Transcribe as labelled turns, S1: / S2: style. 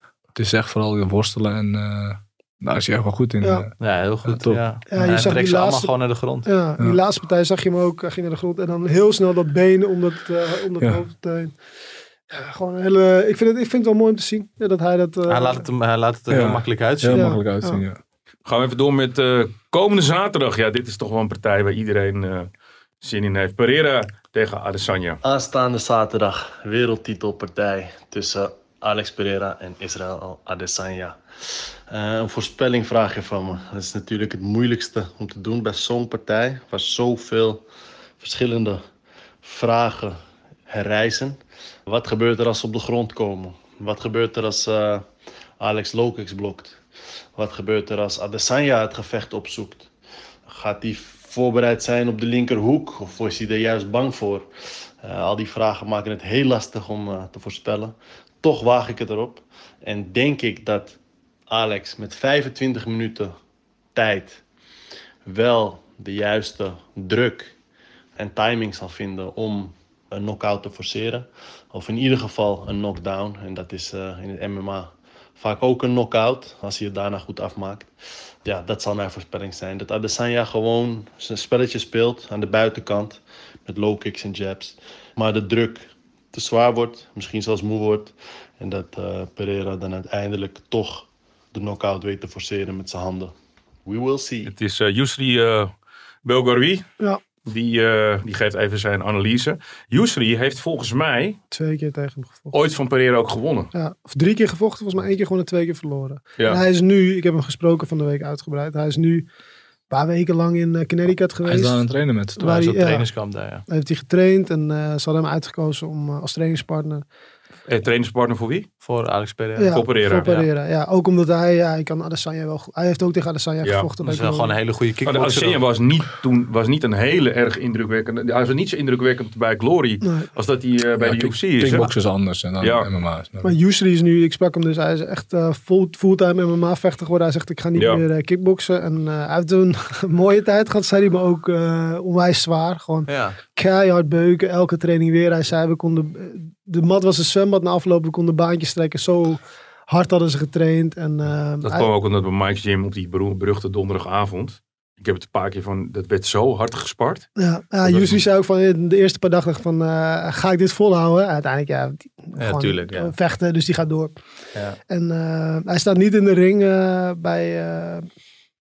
S1: het is echt vooral worstelen en... eh daar is hij echt wel goed in.
S2: Ja.
S1: eh.
S3: Ja, heel
S1: Ja,
S3: goed.
S1: top.
S3: Ja,
S2: Ja, je
S3: hij
S2: zag
S3: trekt ze
S2: die
S3: allemaal
S2: laatste-
S3: gewoon naar de grond.
S2: Ja, in die
S1: Ja.
S2: laatste partij zag je hem ook. Hij ging naar de grond en dan heel snel dat benen om dat, eh, om dat
S1: Ja.
S2: hoofd heen. Ja, gewoon een hele, ik, vind het, ik vind het wel mooi om te zien ja, dat hij dat... eh,
S3: Hij laat het, hem, hij laat het er
S1: Ja.
S3: heel makkelijk uitzien.
S1: Heel
S2: Ja.
S1: makkelijk uitzien, ja.
S4: Gaan we even door met eh, komende zaterdag. Ja, dit is toch wel een partij waar iedereen eh, zin in heeft. Pereira tegen Adesanya.
S5: Aanstaande zaterdag wereldtitelpartij tussen Alex Pereira en Israël Adesanya. Eh, een voorspelling vraag je van me. Dat is natuurlijk het moeilijkste om te doen bij zo'n partij, waar zoveel verschillende vragen herrijzen. Wat gebeurt er als ze op de grond komen? Wat gebeurt er als eh, Alex Lokix blokt? Wat gebeurt er als Adesanya het gevecht opzoekt? Gaat hij voorbereid zijn op de linkerhoek of is hij er juist bang voor? Eh, al die vragen maken het heel lastig om eh, te voorspellen. Toch waag ik het erop. En denk ik dat Alex met 25 minuten tijd wel de juiste druk en timing zal vinden om een knockout te forceren. Of in ieder geval een knockdown. En dat is eh, in het MMA vaak ook een knockout als hij het daarna goed afmaakt. Ja, dat zal mijn voorspelling zijn. Dat Adesanya gewoon zijn spelletje speelt aan de buitenkant met low kicks en jabs. Maar de druk te zwaar wordt, misschien zelfs moe wordt. En dat eh, Pereira dan uiteindelijk toch de knockout weet te forceren met zijn handen. We will see.
S4: Het is eh Yusri eh, Belgaroui.
S2: Ja.
S4: Die, eh, die geeft even zijn analyse. Yusri heeft volgens mij
S2: Twee keer tegen hem gevochten.
S4: ooit van Pereira ook gewonnen.
S2: Ja, of drie keer gevochten, volgens mij één keer gewonnen, twee keer verloren. En
S4: Ja.
S2: hij is nu, ik heb hem gesproken van de week uitgebreid, hij is nu een paar weken lang in eh, Connecticut
S1: Hij is
S2: geweest.
S1: daar aan het trainen met.
S2: Waar
S3: Hij is
S2: hij-
S3: op
S2: ja,
S3: trainingskamp daar, ja.
S2: daar heeft hij getraind en eh, ze hadden hem uitgekozen om eh, als trainingspartner.
S4: Eh, trainingspartner voor wie?
S3: Voor Alex Pereira.
S2: Ja,
S4: voor Pereira,
S2: voor Pereira, ja. Ook omdat hij, ja, hij kan Adesanya wel goed. Hij heeft ook tegen Adesanya
S4: Ja.
S2: gevochten.
S3: Dat
S2: lijkt
S3: is wel
S2: me.
S3: gewoon een hele
S1: Oh,
S3: goede
S4: Maar Oh, de Adesanya
S3: kickboxer. ook.
S4: was niet, toen, was niet een hele erg indrukwekkende. Hij was niet zo indrukwekkend bij Glory
S2: Nee.
S4: als dat hij eh, bij
S1: Ja,
S4: de
S1: kick-
S4: UFC is. hè?
S1: Kickboxen is anders en dan
S4: Ja.
S1: MMA's.
S2: Maar Yusri is nu, ik sprak hem dus, hij is echt eh, full, fulltime MMA-vechter geworden. Hij zegt, ik ga niet
S4: Ja.
S2: meer eh, kickboksen. En eh, hij heeft een mooie tijd gehad, zei hij, maar ook eh, onwijs zwaar. Gewoon
S3: Ja,
S2: keihard beuken, elke training weer. Hij zei, we konden, eh, de mat was een zwembad na afloop, we konden baantjes trekken. Zo hard hadden ze getraind. En, eh,
S4: Dat
S2: hij-
S4: kwam ook omdat bij Mike's Gym op die beroemde, beruchte donderdagavond. Ik heb het een paar keer van, dat werd zo hard gespart.
S2: ja, ja,
S4: was-
S2: Yusri zei ook van eh, de eerste paar dagen dacht van, eh, ga ik dit volhouden? Uiteindelijk, ja, die-
S3: ja
S2: gewoon,
S3: tuurlijk.
S2: eh,
S3: Ja.
S2: vechten, dus die gaat door.
S3: Ja.
S2: En eh, hij staat niet in de ring eh, bij eh,